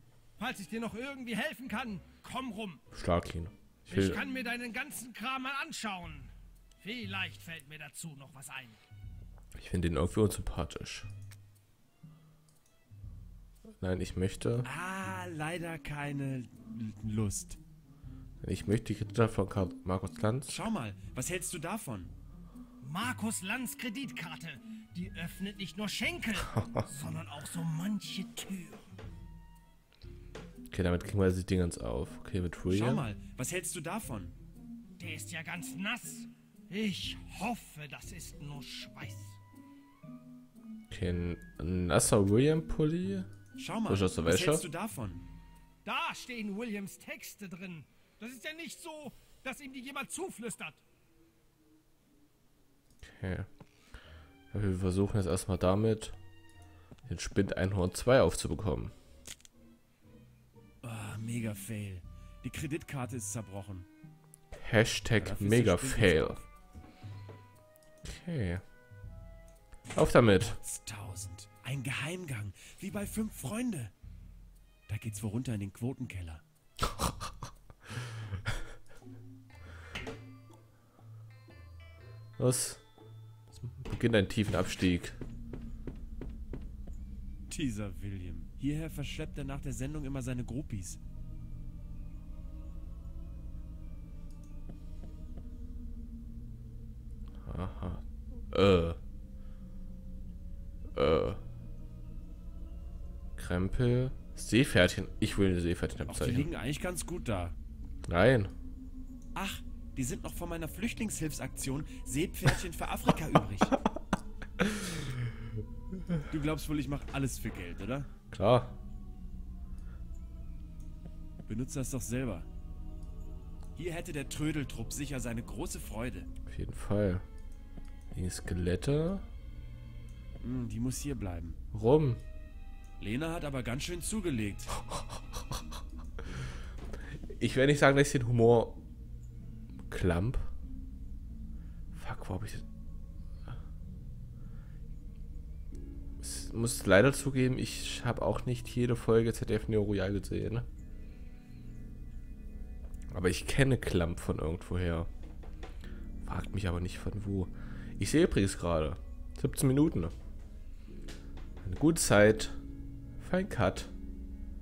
Falls ich dir noch irgendwie helfen kann, komm rum. Schlag ihn. Ich Ich will. kann mir deinen ganzen Kram mal anschauen. Vielleicht fällt mir dazu noch was ein. Ich finde ihn irgendwie unsympathisch. Nein, ich möchte. Ah, leider keine Lust. Ich möchte die Kreditkarte von Karl Markus Lanz. Schau mal, was hältst du davon? Markus Lanz Kreditkarte. Die öffnet nicht nur Schenkel, sondern auch so manche Tür. Okay, damit kriegen wir die Dingens auf. Okay, mit Schau William. mal, was hältst du davon? Der ist ja ganz nass. Ich hoffe, das ist nur Schweiß. Okay, ein nasser William Pulli. Schau mal, was hältst du davon? Da stehen Williams Texte drin. Das ist ja nicht so, dass ihm die jemand zuflüstert. Okay. Wir versuchen jetzt erstmal damit, den Spind 102 aufzubekommen. Ah, mega fail. Die Kreditkarte ist zerbrochen. Hashtag Mega Fail. Okay. Auf damit. 1000. Ein Geheimgang. Wie bei fünf Freunde. Da geht's wohl runter in den Quotenkeller. Was? Es beginnt ein tiefen Abstieg. Dieser William. Hierher verschleppt er nach der Sendung immer seine Groupies. Aha. Äh. Äh. Krempel. Seepferdchen. Ich will eine Auch die Seepferdchen-Abzeichen. liegen eigentlich ganz gut da. Nein. Ach, die sind noch von meiner Flüchtlingshilfsaktion Seepferdchen für Afrika übrig. Du glaubst wohl, ich mache alles für Geld, oder? Klar. Benutze das doch selber. Hier hätte der Trödeltrupp sicher seine große Freude. Auf jeden Fall. Die Skelette. Hm, die muss hier bleiben. Rum. Lena hat aber ganz schön zugelegt. Ich werde nicht sagen, dass ich den Humor klamp. Fuck, wo hab ich das? Ich muss leider zugeben, ich habe auch nicht jede Folge ZDF Neo Royal gesehen. Aber ich kenne Klamp von irgendwoher. Fragt mich aber nicht von wo. Ich sehe übrigens gerade 17 Minuten. Eine gute Zeit für einen Cut.